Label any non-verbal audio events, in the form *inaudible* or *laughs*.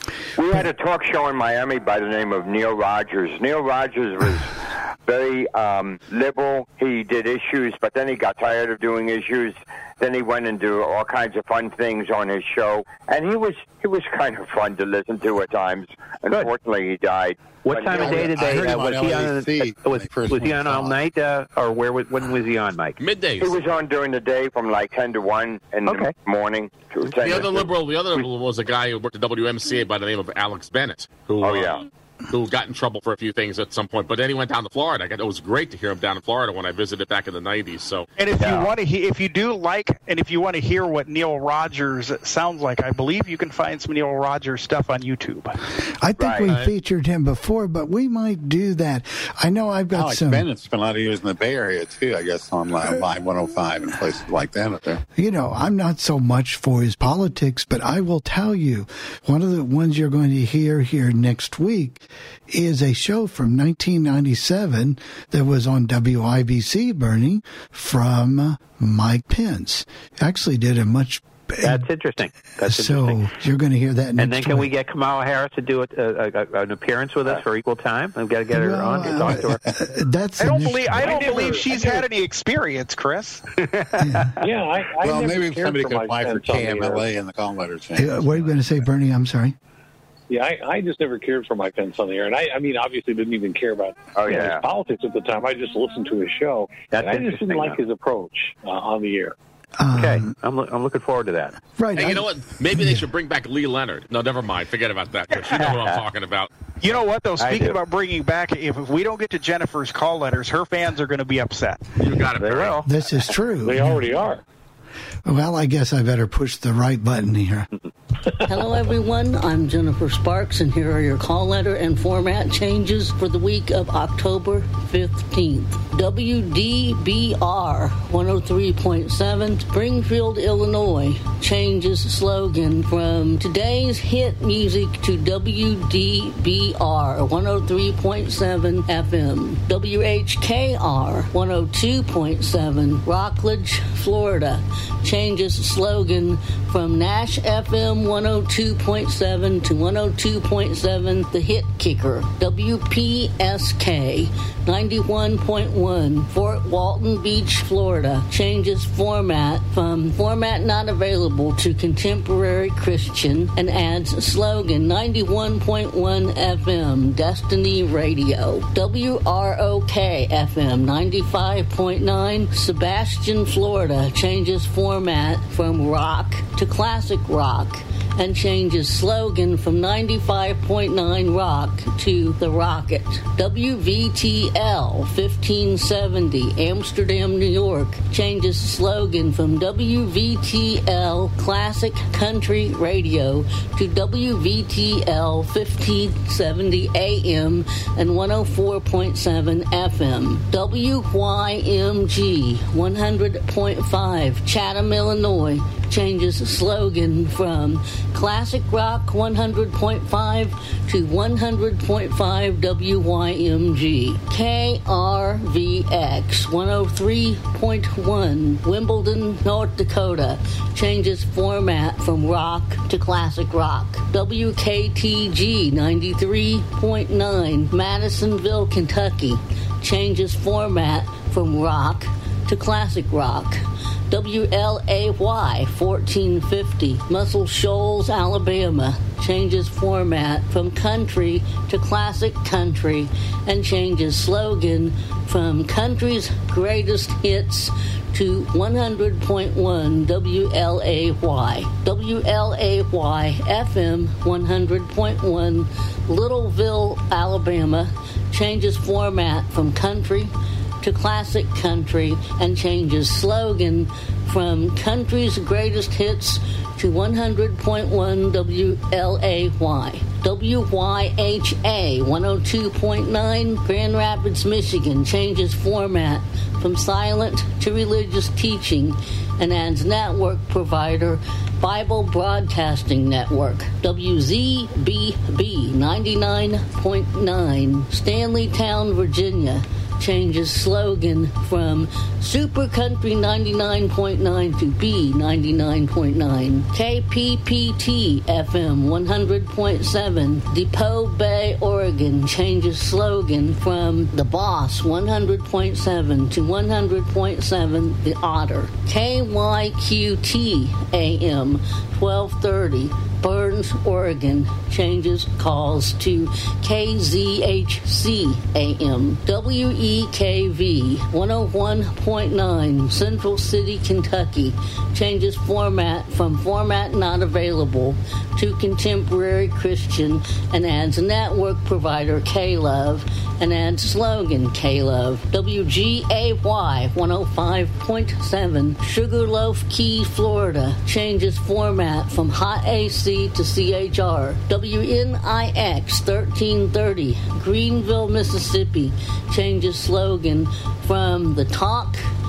We had a talk show in Miami by the name of Neil Rogers. Neil Rogers was *sighs* very um, liberal. He did issues, but then he got tired of doing issues. Then he went and do all kinds of fun things on his show, and he was he was kind of fun to listen to at times. Unfortunately, he died. What But time of day did they? Uh, was he on? Uh, was when they first was he on all night, uh, or where? was- When was he on, Mike? middays. He was on during the day from like ten to one in Okay. the morning. To 10 the other to- liberal, the other liberal was a guy who worked at WMCA by the name of Alex Bennett, who Oh, uh, yeah. Who got in trouble for a few things at some point. But then he went down to Florida. I got, it was great to hear him down in Florida when I visited back in the '90s. So And if Yeah. you want to, he- if you do like, and if you want to hear what Neil Rogers sounds like, I believe you can find some Neil Rogers stuff on YouTube. I think we Right. featured him before, but we might do that. I know I've got oh, Alex some. Bennett spent a lot of years in the Bay Area, too, I guess, on uh, uh, Live 105 and places like that up there. You know, I'm not so much for his politics, but I will tell you, one of the ones you're going to hear here next week is a show from 1997 that was on WIBC, Bernie, from Mike Pence. Actually, did a much. That's interesting. That's so interesting. you're going to hear that next And then can we get Kamala Harris to do it, uh, a, an appearance with us for equal time? I've got to get her Well, on to talk to her. uh, *laughs* That's I don't the next believe I don't never- believe I she's had any experience, Chris. *laughs* Yeah, I, I well, never maybe cared somebody for could apply for Pence on the air. KMLA and the call letter change. Uh, What are you going to say, Bernie? I'm sorry. Yeah, I, I just never cared for Mike Pence on the air, and I, I mean, obviously didn't even care about Oh, yeah. his politics at the time. I just listened to his show, That's and I just didn't like his approach uh, on the air. Okay, Um, I'm, lo- I'm looking forward to that. right. Hey, you know what? Maybe they should bring back Lee Leonard. No, never mind. Forget about that. 'cause You know what I'm *laughs* talking about. You know what, though? Speaking about bringing back, if, if we don't get to Jennifer's call letters, her fans are going to be upset. You got it. They Barry. will. This is true. They already are. Well, I guess I better push the right button here. *laughs* Hello, everyone. I'm Jennifer Sparks, and here are your call letter and format changes for the week of October 15th. WDBR 103.7, Springfield, Illinois, changes slogan from today's hit music to WDBR 103.7 FM. WHKR 102.7, Rockledge, Florida, changes slogan from Nash FM 102.7 to 102.7 The Hit Kicker. WPSK 91.1 Fort Walton Beach, Florida changes format from format not available to contemporary Christian and adds slogan 91.1 FM Destiny Radio. WROK FM 95.9 Sebastian, Florida changes format from rock to classic rock and changes slogan from 95.9 rock to the rocket. WVTL 1570 Amsterdam, New York changes slogan from WVTL classic country radio to WVTL 1570 AM and 104.7 FM. WYMG 100.5 Chatham, Illinois changes slogan from classic rock 100.5 to 100.5 WYMG. KRVX 103.1 Wimbledon, North Dakota changes format from rock to classic rock. WKTG 93.9 Madisonville, Kentucky changes format from rock to classic rock. WLAY 1450, Muscle Shoals, Alabama, changes format from country to classic country and changes slogan from country's greatest hits to 100.1 WLAY. WLAY FM 100.1, Littleville, Alabama, changes format from country to classic country and changes slogan from country's greatest hits to 100.1 WLAY. WYHA 102.9 Grand Rapids, Michigan changes format from silent to religious teaching and adds network provider Bible Broadcasting Network. WZBB 99.9 Stanleytown, Virginia changes slogan from Super Country 99.9 to B 99.9. KPPT FM 100.7 Depoe Bay, Oregon changes slogan from The Boss 100.7 to 100.7 The Otter. KYQT AM 1230 Burns, Oregon changes calls to KZHC AM. WEKV 101.9 Central City, Kentucky changes format from format not available to contemporary Christian and adds network provider K-Love and adds slogan K-Love. WGAY 105.7 Sugarloaf Key, Florida changes format from hot AC to CHR. WNIX 1330 Greenville, Mississippi changes slogan from the talk